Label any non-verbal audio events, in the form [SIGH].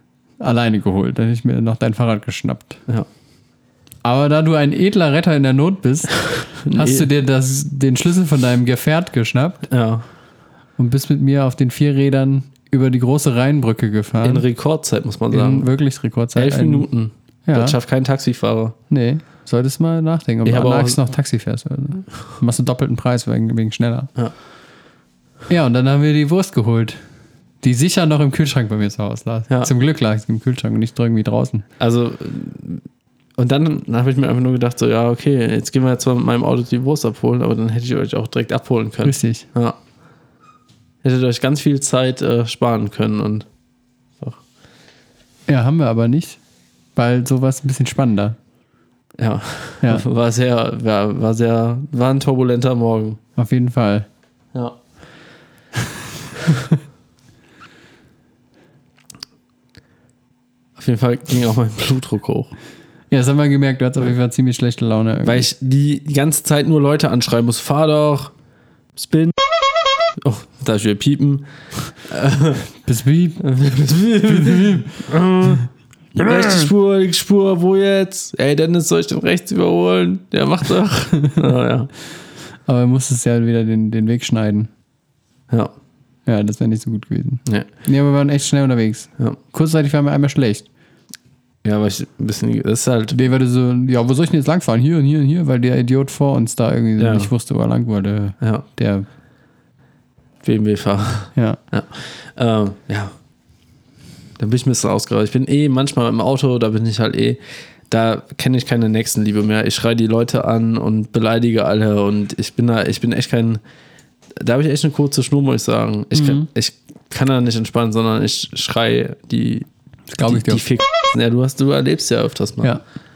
alleine geholt. Dann hätte ich mir noch dein Fahrrad geschnappt. Ja. Aber da du ein edler Retter in der Not [LAUGHS] bist, hast Nee. du dir das, den Schlüssel von deinem Gefährt geschnappt Ja. und bist mit mir auf den vier Rädern über die große Rheinbrücke In gefahren. Rekordzeit, muss man In, sagen. wirklich Rekordzeit. Elf Ein- Minuten. Ja. Das schafft kein Taxifahrer. Nee, solltest mal nachdenken, ob Ich du habe nachts auch- noch Taxi fährst. Oder? so. Machst du doppelten Preis wegen, wegen schneller. Ja. Ja, und dann haben wir die Wurst geholt, die sicher noch im Kühlschrank bei mir zu Hause lag. Ja. Zum Glück lag sie im Kühlschrank und nicht irgendwie draußen. Also, und dann habe ich mir einfach nur gedacht, so, ja, okay, jetzt gehen wir jetzt mal mit meinem Auto die Wurst abholen, aber dann hätte ich euch auch direkt abholen können. Richtig. Ja. Hättet euch ganz viel Zeit äh, sparen können und Ja, haben wir aber nicht, weil sowas ein bisschen spannender. ja, Ja, [LAUGHS] war sehr, war, war sehr, war ein turbulenter Morgen. auf jeden Fall. Ja. [LAUGHS] Auf jeden Fall ging auch mein Blutdruck hoch. Ja, das haben wir gemerkt, du hattest auf jeden Fall ziemlich schlechte Laune. irgendwie. Weil ich die, die ganze Zeit nur Leute anschreiben muss. Fahr doch, spin. Oh, da ist wieder piepen. Bis wie? Rechte Spur, linke Spur, wo jetzt? Ey, Dennis, soll ich den rechts überholen? Der macht doch. [LAUGHS] Ah, ja, ja. Aber du musstest ja wieder den, den Weg schneiden. Ja, Ja, das wäre nicht so gut gewesen. nee. Nee, aber wir waren echt schnell unterwegs. ja. Kurzzeitig waren wir einmal schlecht. ja aber ich ein bisschen, das ist halt, Der würde so, ja, wo soll ich denn jetzt langfahren? Hier und hier und hier, weil der Idiot vor uns da irgendwie Ja. nicht wusste, wo er lang wollte. ja, Der, BMW-Fahrer. ja. Ja. Ähm, ja. Da bin ich ein bisschen ausgerastet. Ich bin eh manchmal im Auto, da bin ich halt eh, da kenne ich keine Nächstenliebe mehr. Ich schreie die Leute an und beleidige alle und ich bin da, ich bin echt kein, da habe ich echt eine Mhm. kurze Schnur, muss ich sagen. Ich, kann, ich kann da nicht entspannen, sondern ich schreie die Das glaube ich die, dir. die Fick. Ja, du hast, du erlebst ja öfters mal. Ja.